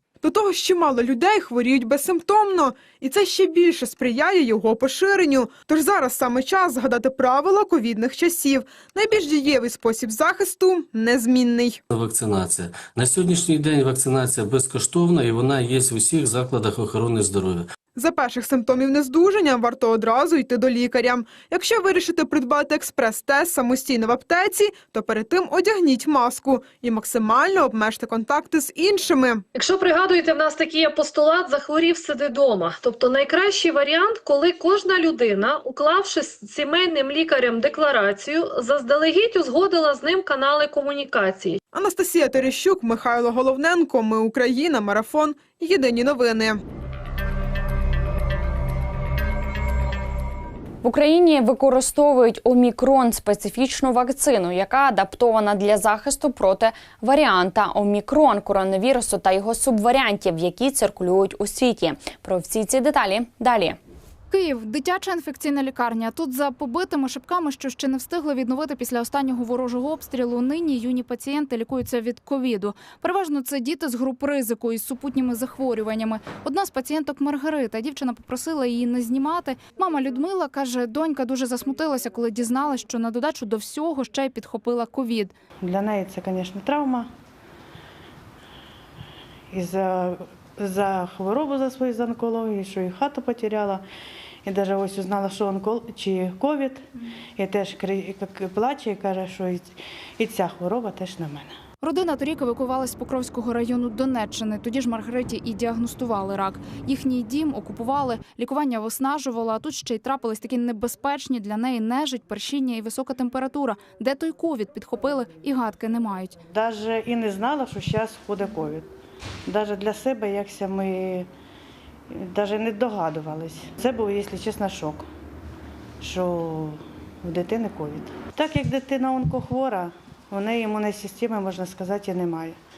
До того ж, чимало людей хворіють безсимптомно, і це ще більше сприяє його поширенню. Тож зараз саме час згадати правила ковідних часів. Найбільш дієвий спосіб захисту незмінний. Вакцинація. На сьогоднішній день вакцинація безкоштовна і вона є в усіх закладах охорони здоров'я. За перших симптомів нездужання варто одразу йти до лікаря. Якщо вирішите придбати експрес-тест самостійно в аптеці, то перед тим одягніть маску і максимально обмежте контакти з іншими. Якщо пригадуєте, в нас такий є постулат захворів сиди дома. Тобто найкращий варіант, коли кожна людина, уклавши з сімейним лікарем декларацію, заздалегідь узгодила з ним канали комунікації. Анастасія Терещук, Михайло Головненко. Ми Україна. Марафон. Єдині новини. В Україні використовують омікрон специфічну вакцину, яка адаптована для захисту проти варіанта омікрон коронавірусу та його субваріантів, які циркулюють у світі. Про всі ці деталі далі. Київ, дитяча інфекційна лікарня. Тут за побитими шибками, що ще не встигли відновити після останнього ворожого обстрілу. Нині юні пацієнти лікуються від ковіду. Переважно це діти з груп ризику із супутніми захворюваннями. Одна з пацієнток Маргарита. Дівчина попросила її не знімати. Мама Людмила каже, донька дуже засмутилася, коли дізналась, що на додачу до всього ще й підхопила ковід. Для неї це, звісно, травма. І за, за хворобу за свою за онкологію, що і хату потеряла. І навіть ось узнала, що онкол чи ковід. І теж як плаче і каже, що і, ця хвороба теж на мене. Родина торік евакуювалась з Покровського району Донеччини. Тоді ж Маргариті і діагностували рак. Їхній дім окупували, лікування виснажувало, а тут ще й трапились такі небезпечні для неї нежить, першіння і висока температура. Де той ковід підхопили і гадки не мають. Навіть і не знала, що зараз буде ковід. Навіть для себе якся ми навіть не догадувались. Це був, якщо чесно, шок, що в дитини ковід. Так як дитина онкохвора, у неї імунної системи, можна сказати, і немає.